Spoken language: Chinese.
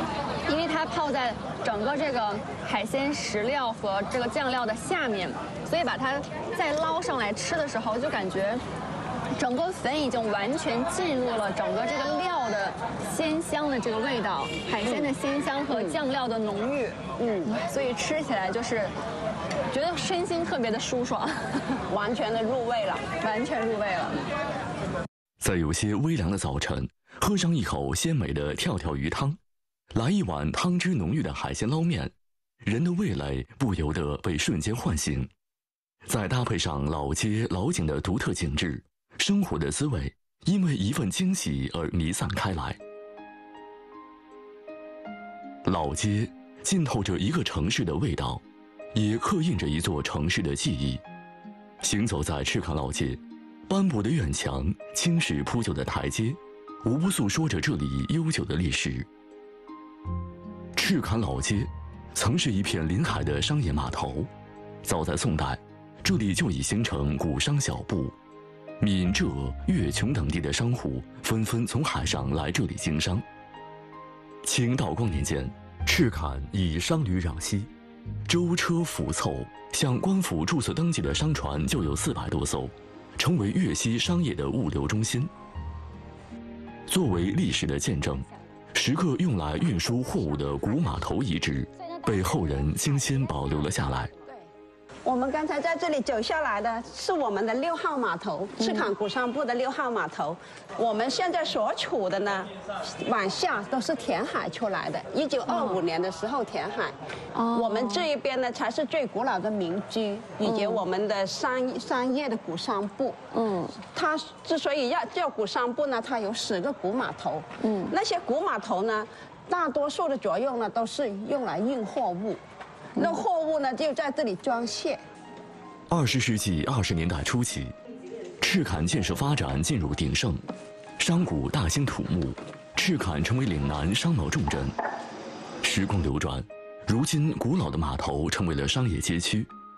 因为它泡在整个这个海鲜食料和这个酱料的下面，所以把它再捞上来吃的时候，就感觉整个粉已经完全进入了整个这个料的鲜香的这个味道，海鲜的鲜香和酱料的浓郁，嗯，所以吃起来就是觉得身心特别的舒爽，完全的入味了，完全入味了。在有些微凉的早晨，喝上一口鲜美的跳跳鱼汤，来一碗汤汁浓郁的海鲜捞面，人的味蕾不由得被瞬间唤醒。再搭配上老街老井的独特景致，生活的滋味因为一份惊喜而弥散开来。老街浸透着一个城市的味道，也刻印着一座城市的记忆。行走在赤坎老街。斑驳的院墙，青石铺就的台阶，无不诉说着这里悠久的历史。赤坎老街，曾是一片临海的商业码头，早在宋代，这里就已形成古商小埠，闽浙粤琼等地的商户纷纷从海上来这里经商。清道光年间，赤坎以商旅攘西，舟车浮凑，向官府注册登记的商船就有四百多艘。成为粤西商业的物流中心。作为历史的见证，时刻用来运输货物的古码头遗址，被后人精心保留了下来。我们刚才在这里走下来的是我们的六号码头，赤坎古商埠的六号码头。我们现在所处的呢，往下都是填海出来的。一九二五年的时候填海，我们这一边呢才是最古老的民居，以及我们的商商业的古商埠。嗯，它之所以要叫古商埠呢，它有十个古码头。嗯，那些古码头呢，大多数的作用呢都是用来运货物。那货物呢，就在这里装卸。二十世纪二十年代初期，赤坎建设发展进入鼎盛，商贾大兴土木，赤坎成为岭南商贸重镇。时光流转，如今古老的码头成为了商业街区，